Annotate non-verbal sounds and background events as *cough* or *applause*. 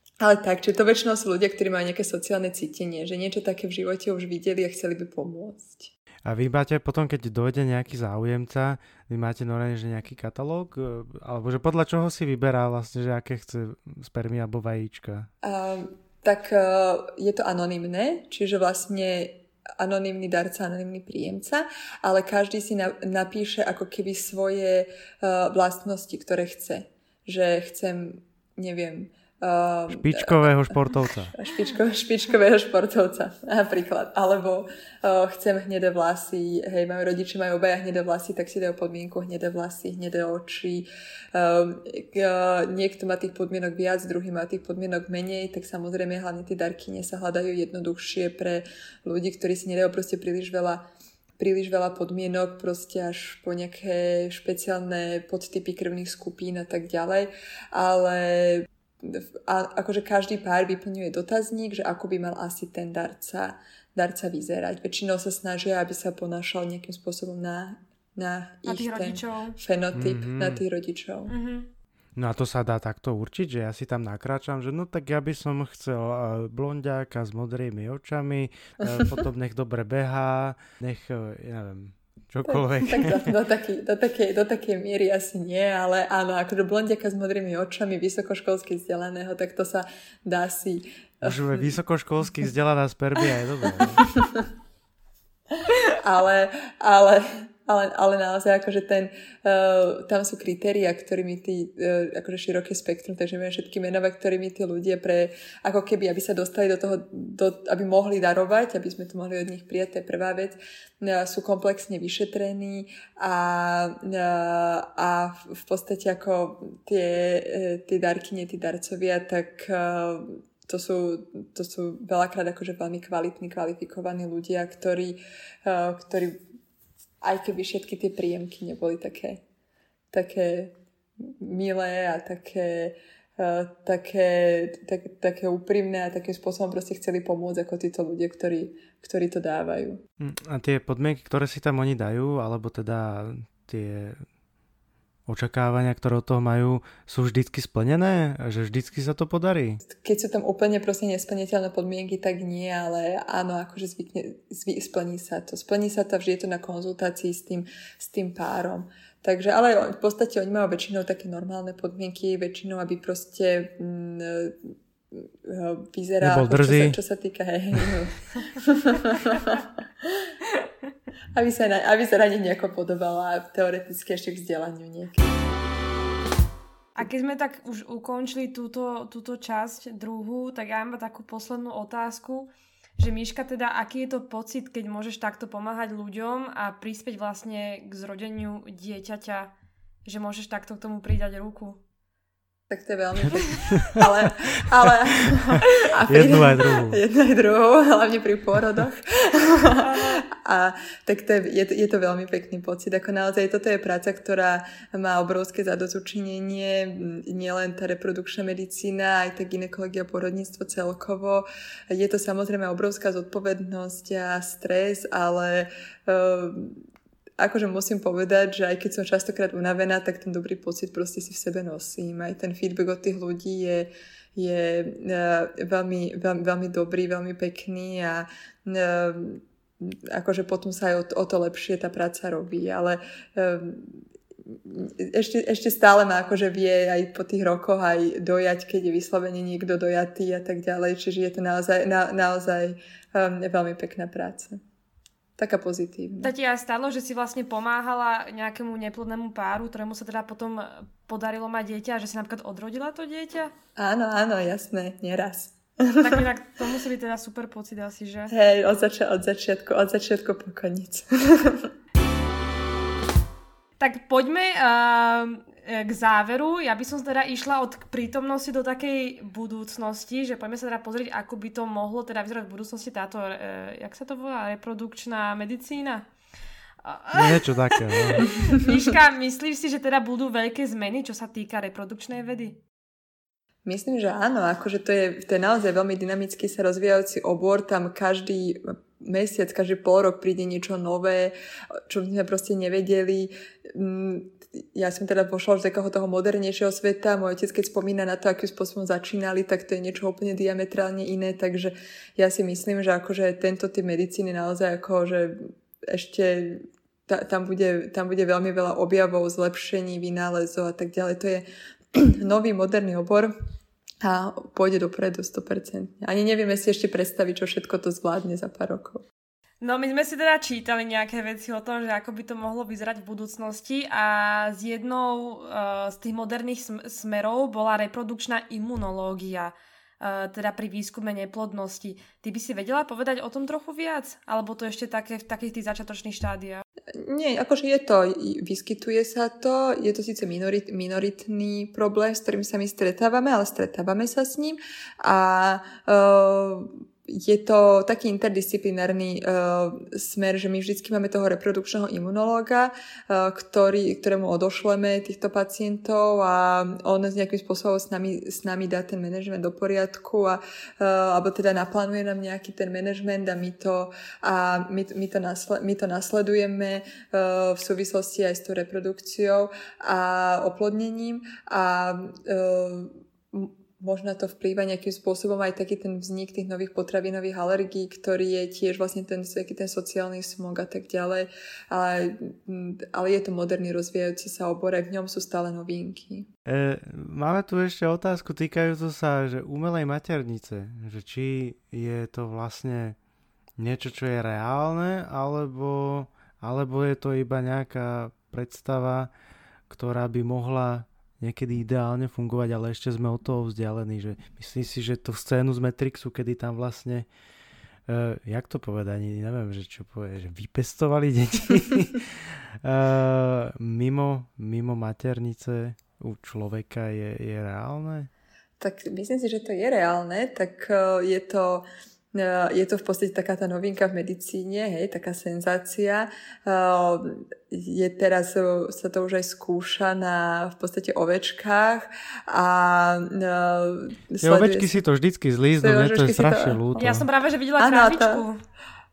Ale tak, čiže to väčšinou sú ľudia, ktorí majú nejaké sociálne cítenie, že niečo také v živote už videli a chceli by pomôcť. A vy máte potom, keď dojde nejaký záujemca, vy máte normálne, že nejaký katalóg? E, alebo že podľa čoho si vyberá vlastne, že aké chce spermia alebo vajíčka? Uh, tak uh, je to anonymné, čiže vlastne anonymný darca, anonymný príjemca, ale každý si na, napíše ako keby svoje uh, vlastnosti, ktoré chce. Že chcem, neviem, Uh, špičkového športovca. *laughs* Špičko, špičkového športovca, napríklad. Alebo uh, chcem hnedé vlasy, hej, majú rodiči, majú obaja hnedé vlasy, tak si dajú podmienku hnedé vlasy, hnedé oči. Uh, uh, niekto má tých podmienok viac, druhý má tých podmienok menej, tak samozrejme hlavne tie darkyne sa hľadajú jednoduchšie pre ľudí, ktorí si nedajú proste príliš veľa príliš veľa podmienok, proste až po nejaké špeciálne podtypy krvných skupín a tak ďalej. Ale a akože každý pár vyplňuje dotazník, že ako by mal asi ten darca, darca vyzerať. Väčšinou sa snažia, aby sa ponášal nejakým spôsobom na, na, na ich ten rodičov. fenotyp, mm-hmm. na tých rodičov. Mm-hmm. No a to sa dá takto určiť, že ja si tam nakráčam, že no tak ja by som chcel uh, blondiáka s modrými očami, uh, *laughs* potom nech dobre behá, nech, uh, ja neviem, čokoľvek. Tak, tak do, do, takej, do, takej, do takej miery asi nie, ale áno, akože blondiaka s modrými očami, vysokoškolsky vzdelaného, tak to sa dá si... Už vysokoškolsky vzdelaná spermia je dobré. *laughs* ale, ale ale, ale naozaj akože ten, uh, tam sú kritéria, ktorými tí, uh, akože široké spektrum, takže vieme všetky menové, ktorými tí ľudia pre, ako keby, aby sa dostali do toho, do, aby mohli darovať, aby sme to mohli od nich prijať, to je prvá vec, uh, sú komplexne vyšetrení a, uh, a v podstate ako tie, uh, tie darkyne, tí darcovia, tak uh, to sú, to sú veľakrát akože veľmi kvalitní, kvalifikovaní ľudia, ktorí, ktorí aj keby všetky tie príjemky neboli také, také milé a také, uh, také, tak, také úprimné a takým spôsobom proste chceli pomôcť ako títo ľudia, ktorí, ktorí to dávajú. Hm, a tie podmienky, ktoré si tam oni dajú, alebo teda tie očakávania, ktoré od toho majú, sú vždycky splnené? Že vždycky sa to podarí? Keď sú tam úplne proste nesplniteľné podmienky, tak nie, ale áno, akože zvykne, zvy, splní sa to. Splní sa to, vždy je to na konzultácii s tým, s tým párom. Takže, ale v podstate oni majú väčšinou také normálne podmienky, väčšinou, aby proste mm, vyzerá, čo sa, čo sa týka hej, no. *laughs* *laughs* aby, sa na, aby sa na nich nejako podobala teoreticky ešte k vzdelaniu niekedy. A keď sme tak už ukončili túto, túto časť druhú, tak ja mám takú poslednú otázku, že Miška, teda aký je to pocit, keď môžeš takto pomáhať ľuďom a prispieť vlastne k zrodeniu dieťaťa, že môžeš takto k tomu pridať ruku? Tak to je veľmi *laughs* ale, ale *laughs* a pri, jednu aj druhú. Jednu aj druhú, hlavne pri pôrodoch. *laughs* a tak to je, je, je to veľmi pekný pocit. Ako naozaj toto je práca, ktorá má obrovské zadozučinenie, nielen tá reprodukčná medicína, aj tá ginekológia, porodníctvo celkovo. Je to samozrejme obrovská zodpovednosť a stres, ale uh, akože musím povedať, že aj keď som častokrát unavená, tak ten dobrý pocit proste si v sebe nosím. Aj ten feedback od tých ľudí je, je uh, veľmi, veľmi, veľmi dobrý, veľmi pekný a uh, akože potom sa aj o, o to lepšie tá práca robí. Ale uh, ešte, ešte stále ma akože vie aj po tých rokoch aj dojať, keď je vyslovene niekto dojatý a tak ďalej. Čiže je to naozaj, na, naozaj um, veľmi pekná práca taká pozitívna. To ti aj stalo, že si vlastne pomáhala nejakému neplodnému páru, ktorému sa teda potom podarilo mať dieťa a že si napríklad odrodila to dieťa? Áno, áno, jasné, neraz. Tak inak to musí byť teda super pocit asi, že? Hej, od, zač- od začiatku, od začiatku po koniec. *laughs* tak poďme uh, k záveru, ja by som teda išla od prítomnosti do takej budúcnosti, že poďme sa teda pozrieť, ako by to mohlo teda vyzerať v budúcnosti táto, e, jak sa to volá, reprodukčná medicína? Niečo také. No. *laughs* Miška, myslíš si, že teda budú veľké zmeny, čo sa týka reprodukčnej vedy? Myslím, že áno, akože to je, to je naozaj veľmi dynamicky sa rozvíjajúci obor, tam každý mesiac, každý pol rok príde niečo nové, čo sme proste nevedeli mm, ja som teda pošla z takého toho modernejšieho sveta. Môj otec, keď spomína na to, akým spôsobom začínali, tak to je niečo úplne diametrálne iné. Takže ja si myslím, že akože tento typ medicíny naozaj ako, že ešte ta, tam, bude, tam bude veľmi veľa objavov, zlepšení, vynálezov a tak ďalej. To je *clears throat* nový moderný obor a pôjde dopredu 100%. Ani nevieme si ešte predstaviť, čo všetko to zvládne za pár rokov. No my sme si teda čítali nejaké veci o tom, že ako by to mohlo vyzerať v budúcnosti a z jednou uh, z tých moderných sm- smerov bola reprodukčná imunológia, teda pri výskume neplodnosti. Ty by si vedela povedať o tom trochu viac? Alebo to ešte také v takých tých začiatočných štádiách? Nie, akože je to, vyskytuje sa to, je to síce minorit, minoritný problém, s ktorým sa my stretávame, ale stretávame sa s ním a uh, je to taký interdisciplinárny uh, smer, že my vždycky máme toho reprodukčného imunológa, uh, ktorý, ktorému odošleme týchto pacientov a on nejakým spôsobom s nami, s nami dá ten manažment do poriadku a, uh, alebo teda naplánuje nám nejaký ten manažment a my to, a my, my to, nasle, my to nasledujeme uh, v súvislosti aj s tou reprodukciou a oplodnením a uh, možno to vplýva nejakým spôsobom aj taký ten vznik tých nových potravinových alergií, ktorý je tiež vlastne ten, ten sociálny smog a tak ďalej. Ale, ale je to moderný rozvíjajúci sa obor, aj v ňom sú stále novinky. E, máme tu ešte otázku týkajúcu sa že umelej maternice. Že či je to vlastne niečo, čo je reálne, alebo, alebo je to iba nejaká predstava, ktorá by mohla niekedy ideálne fungovať, ale ešte sme od toho vzdialení, že myslím si, že tú scénu z Matrixu, kedy tam vlastne uh, jak to povedať, ani neviem, že čo povie, že vypestovali deti uh, *laughs* mimo, mimo maternice u človeka je, je reálne? Tak myslím si, že to je reálne, tak uh, je to je to v podstate taká tá novinka v medicíne, hej, taká senzácia. Eh, je teraz, eh, sa to už aj skúša na v podstate ovečkách a Tie ovečky si to vždycky zlíznú, mne to je strašne to... ľúto. Ja som práve, že videla ano, krávičku. To...